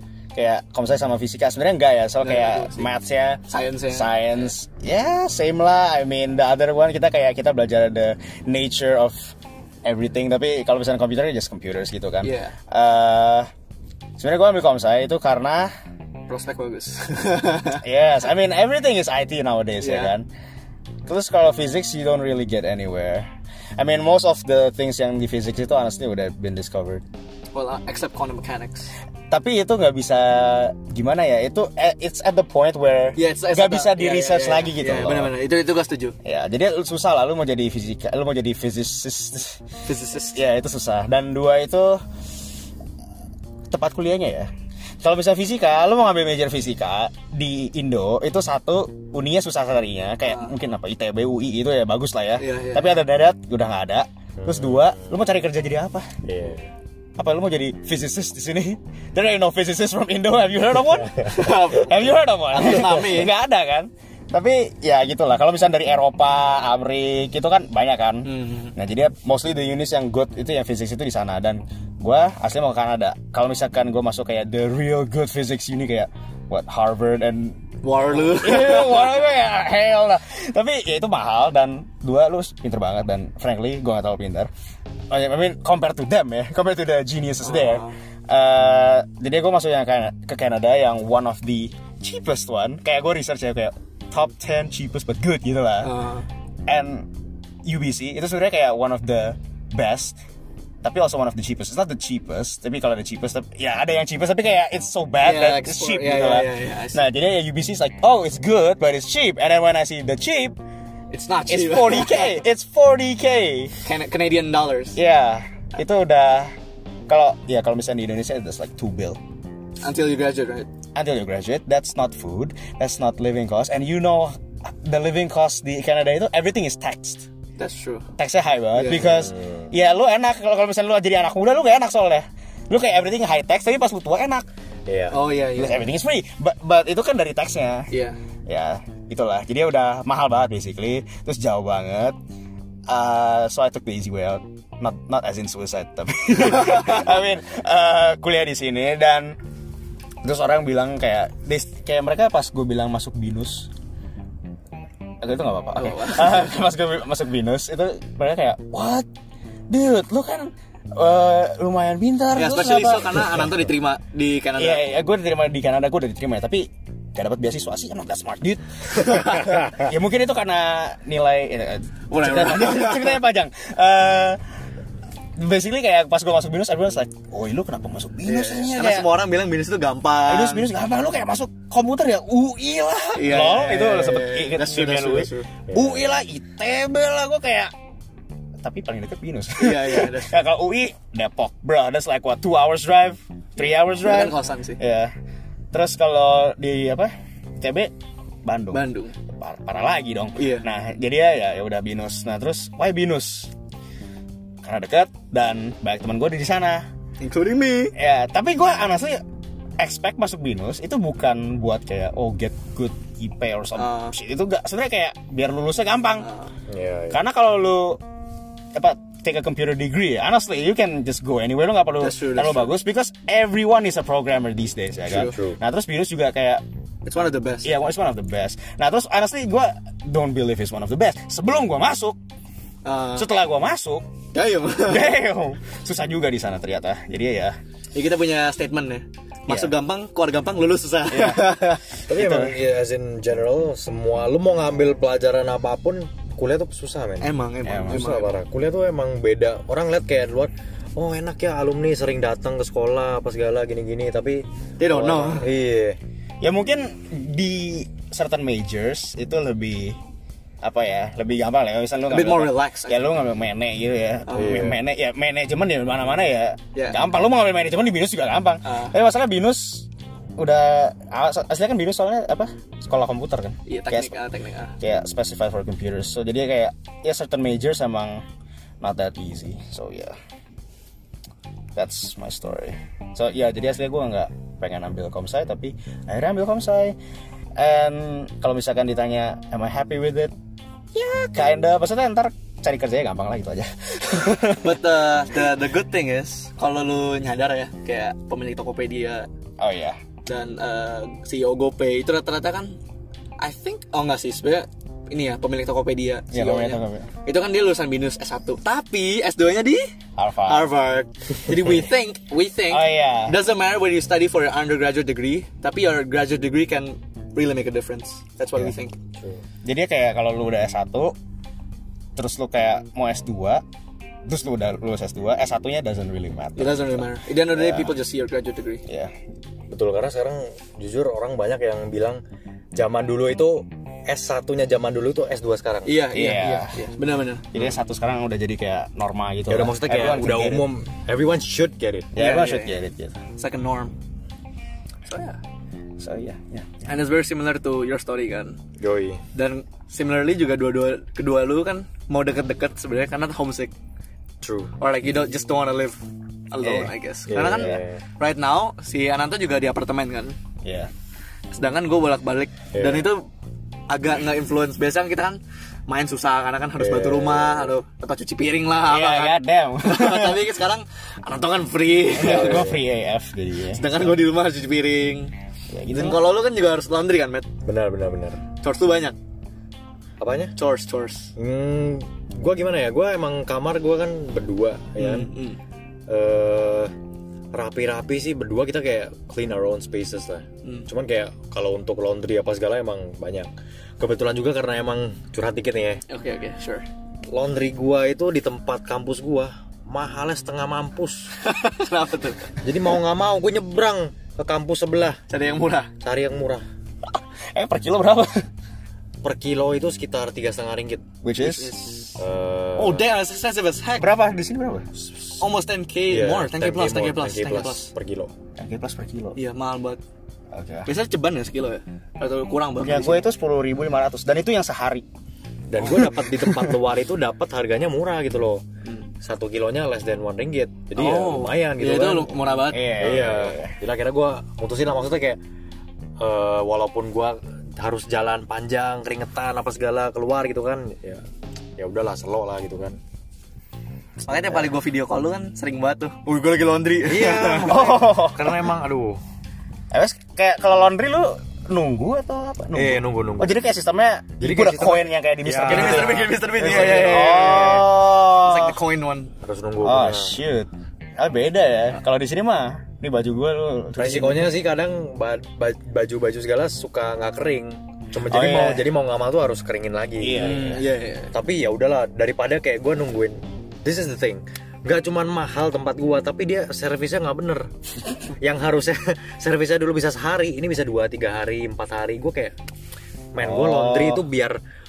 Kayak komsai sama fisika sebenarnya enggak ya, soal Nggak, kayak nggak sih. maths ya, Science ya. science, ya same lah. I mean the other one kita kayak kita belajar the nature of everything. Tapi kalau misalnya komputer ya just computers gitu kan. Iya. Eh, sebenarnya gue ambil komsai itu karena Prospek bagus Yes, I mean everything is IT nowadays, Yeah. ya kan. Terus kalau physics you don't really get anywhere. I mean most of the things yang di physics itu honestly udah been discovered. Well, uh, except quantum mechanics Tapi itu nggak bisa gimana ya itu eh, it's at the point where Ya, it's- it's nggak about- bisa di ya, ya, research ya, ya. lagi gitu Ya, loh. benar-benar. Itu itu gue setuju. Ya, jadi susah lah lu mau jadi fisika, lu mau jadi physicist. Physicist. ya, itu susah. Dan dua itu tepat kuliahnya ya. Kalau bisa fisika, lu mau ngambil major fisika di Indo itu satu uninya susah sekalinya kayak mungkin apa ITB UI itu ya bagus lah ya. Ah. Iya, iya. Tapi ada dadat udah nggak ada. Terus dua, lu mau cari kerja jadi apa? Iya. Apa lu mau jadi physicist di sini? There ain't no physicist from Indo. Have you heard of one? Have you heard of one? Tsunami. Nggak ada kan? Tapi ya gitulah. Kalau misalnya dari Eropa, Amerika itu kan banyak kan. Hmm. Nah jadi mostly the unis yang good itu yang physics itu di sana dan gue asli mau ke Kanada. Kalau misalkan gue masuk kayak the real good physics uni kayak what Harvard and War lu. Iya, warna gue ya hell lah. Tapi ya itu mahal dan dua lu pinter banget dan frankly gue gak tau pinter. Oh, ya, I mean compare to them ya, compare to the geniuses there. Eh, jadi gue masuk yang Kana- ke Kanada yang one of the cheapest one. Kayak gue research ya kayak top 10 cheapest but good gitu lah. Ah. And UBC itu sebenarnya kayak one of the best tapi also one of the cheapest. It's not the cheapest, tapi kalau the cheapest, tapi, ya ada yang cheapest, tapi kayak it's so bad Yeah, that like it's for- cheap yeah, gitu yeah, lah. yeah, yeah, I see. Nah jadi ya UBC is like, oh it's good, but it's cheap. And then when I see the cheap, It's not it's cheap. 40k, it's 40k. Can- Canadian dollars. Ya, itu udah kalau ya kalau misalnya di Indonesia it's like two bill. Until you graduate, right? Until you graduate, that's not food, that's not living cost, and you know the living cost di Kanada itu everything is taxed. That's true. Taxnya high banget Yeah. because ya lu enak kalau kalau misalnya lu jadi anak muda lu gak enak soalnya. Lu kayak everything high tax tapi pas lu tua enak. Iya. Oh iya Because iya. everything is free. But, but itu kan dari taxnya. Iya. ya itulah jadi udah mahal banget basically terus jauh banget Uh, so I took the easy way out not not as in suicide tapi I mean uh, kuliah di sini dan terus orang bilang kayak they, kayak mereka pas gue bilang masuk binus Oke, itu nggak apa-apa oke Ah, pas gue masuk binus itu mereka kayak what dude lu kan uh, lumayan pintar Ya, terus especially so kenapa- karena Ananto diterima di Kanada. Iya, iya, gue diterima di Kanada, gue udah diterima ya, tapi gak dapat beasiswa sih, I'm not that smart dude. ya mungkin itu karena nilai eh, Udah, ceritanya, ceritanya panjang. Eh, basically kayak pas gue masuk binus, everyone's like, "Oi, lu kenapa masuk binus Iya, ini?" Karena semua orang bilang binus itu gampang. binus binus gak apa lu kayak masuk komputer ya UI lah Iya, Lol, iya, itu iya, udah sempet iya, iya. inget That's true, email that's true, gue. that's true. Iya. UI lah ITB lah gue kayak tapi paling deket binus Iya, iya, that's Nah, kalau UI Depok bro that's like what 2 hours drive 3 hours Bukan drive Kan kosan sih. Ya. Terus kalau di apa? TB Bandung. Bandung. Par- Parah lagi dong. Iya. Nah, jadi ya ya- ya udah binus. Nah, terus why binus? Karena dekat dan banyak teman gue di sana. Including me. Ya, tapi gue honestly expect masuk binus itu bukan buat kayak oh get good IP or Ah. something. shit. Itu enggak sebenarnya kayak biar lulusnya gampang. Iya. iya. Karena kalau lu apa take a computer degree, honestly you can just go anywhere lu nggak perlu That's true, that's terlalu true. bagus because everyone is a programmer these days ya kan. True. True. Nah terus Binus juga kayak It's one of the best. ya it's one of the best. Nah terus honestly gue don't believe it's one of the best. Sebelum gue masuk, Ah, setelah gue masuk, damn. damn susah juga di sana ternyata. Jadi ya ya kita punya statement ya. Masuk gampang, keluar gampang, lulus susah. Tapi emang ya, as in general semua lu mau ngambil pelajaran apapun kuliah tuh susah men. emang, emang, Emang. emang. susah parah. Kuliah tuh emang beda. Orang lihat kayak luar Oh enak ya alumni sering datang ke sekolah apa segala gini-gini tapi They don't know. orang- Iya. ya mungkin di certain majors itu lebih apa ya lebih gampang lah ya A misalnya lu bit more ngambil- relaxed, Oh, ya lu ngambil mene gitu ya Iya. mene ya manajemen di mana mana ya Yeah. gampang lu mau ngambil manajemen di binus juga gampang Ah. tapi masalah binus udah as- aslinya kan binus soalnya apa sekolah komputer kan Iya, Kayak teknik, ah, teknik. ah. kayak specified for computers so jadi kayak ya certain majors emang not that easy so yeah that's my story so ya jadi aslinya gue nggak pengen ambil komsai tapi akhirnya ambil komsai and kalau misalkan ditanya am I happy with it ya kinda maksudnya ntar cari kerjanya gampang lah gitu aja But uh, the the good thing is kalau lu nyadar ya kayak pemilik Tokopedia oh ya dan uh, CEO GoPay itu rata-rata kan I think oh enggak sih sebenarnya ini ya pemilik Tokopedia Iya, CEO -nya. pemilik Tokopedia. itu kan dia lulusan binus S1 tapi S2-nya di Harvard. Harvard. Jadi we think we think Oh, iya. doesn't matter whether you study for your undergraduate degree tapi your graduate degree can really make a difference. That's what we think. jadi kayak kalau lu udah S1 terus lu kayak mau S2 terus lu udah lulus S2 S1 nya doesn't really matter It doesn't really matter. At the end of the day people just see your graduate degree. ya Betul karena sekarang jujur orang banyak yang bilang zaman dulu itu S1-nya zaman dulu itu S2 sekarang. Iya, iya, Iya. iya, iya. Benar-benar. Jadi satu sekarang udah jadi kayak normal gitu. Ya udah lah. maksudnya kayak Everyone can udah get it. umum, everyone should get it. Ya, everyone Iya, should iya. get it gitu. Second norm. So yeah. So yeah, yeah. And it's very similar to your story kan. Yoi. Dan similarly juga dua-dua kedua lu kan mau deket-deket sebenarnya karena homesick True. or like you don't just don't wanna live alone I Yeah. guess. Yeah, Karena kan yeah, yeah. right now si Ananto juga di apartemen kan. Yeah. Sedangkan gue bolak-balik Yeah. dan itu agak nggak influence biasanya kan kita kan main susah karena kan harus Yeah. batu rumah atau atau cuci piring lah apa Yeah, kan. goddamn. Tapi sekarang Ananto kan free. Iya. Gue free AF jadi ya. Sedangkan gue di rumah harus cuci piring. Ya, gitu Dan lah. kalau lu kan juga harus laundry kan, Matt? Benar benar benar. Chores tuh banyak. Apanya? Chores, chores. Hmm, gua gimana ya? Gua emang kamar gua kan berdua ya. kan? Mm. eh rapi-rapi sih berdua kita kayak clean our own spaces lah. Cuman kayak kalau untuk laundry apa segala emang banyak. Kebetulan juga karena emang curhat dikit nih ya. Oke, oke, sure. Laundry gua itu di tempat kampus gua mahalnya setengah mampus. Kenapa tuh? Jadi mau nggak mau gue nyebrang ke kampus sebelah Cari yang murah. cari yang murah. Eh per kilo berapa? Per kilo itu sekitar tiga setengah ringgit. Which is Eh, Oh damn, it's expensive as heck. berapa di sini berapa? Almost 10k iya, more, 10k plus, 10k more, plus, 10k plus. per kilo. Oke plus per kilo. Iya mahal banget. Oke. Biasanya ceban ya sekilo ya? Atau kurang Ya banget? gue itu sepuluh ribu lima ratus dan itu yang sehari. Dan gue dapat di tempat luar itu dapat harganya murah gitu loh. Satu kilonya less than one ringgit. Jadi ya lumayan Iya, gitu kan. Hmm. itu murah banget. Iya. Iya. Jadi akhirnya gue mutusin lah maksudnya kayak eh, walaupun gue harus jalan panjang keringetan apa segala keluar gitu kan ya ya udahlah selo lah gitu kan Makanya tiap kali gue video call lu kan sering banget tuh. Wih, gue lagi laundry. Iya. Oh. karena emang aduh Terus kayak kalau laundry lu nunggu atau apa? Nunggu. eh nunggu nunggu Oh jadi kayak sistemnya Jadi jadi kayak udah sistemnya- koin yang kayak di Mister Ya. Bean Kayak Mr. gitu ya? Bean, kayak Mr. Bean. Mr. Iya, iya, Bean. iya. It's Oh. like the coin one. harus nunggu Nah, Oh bener. shoot. Ah beda ya. Kalau di sini mah ini baju gue lu. resikonya sih kadang ba- ba- baju-baju segala suka nggak kering cuma Oh, jadi iya. mau jadi mau nggak mau tuh harus keringin lagi Iya, iya. Iya, iya. tapi ya udahlah daripada kayak gue nungguin this is the thing Gak cuman mahal tempat gua tapi dia servisnya nggak bener yang harusnya servisnya dulu bisa sehari ini bisa dua tiga hari empat hari gue kayak main gue Oh. laundry itu biar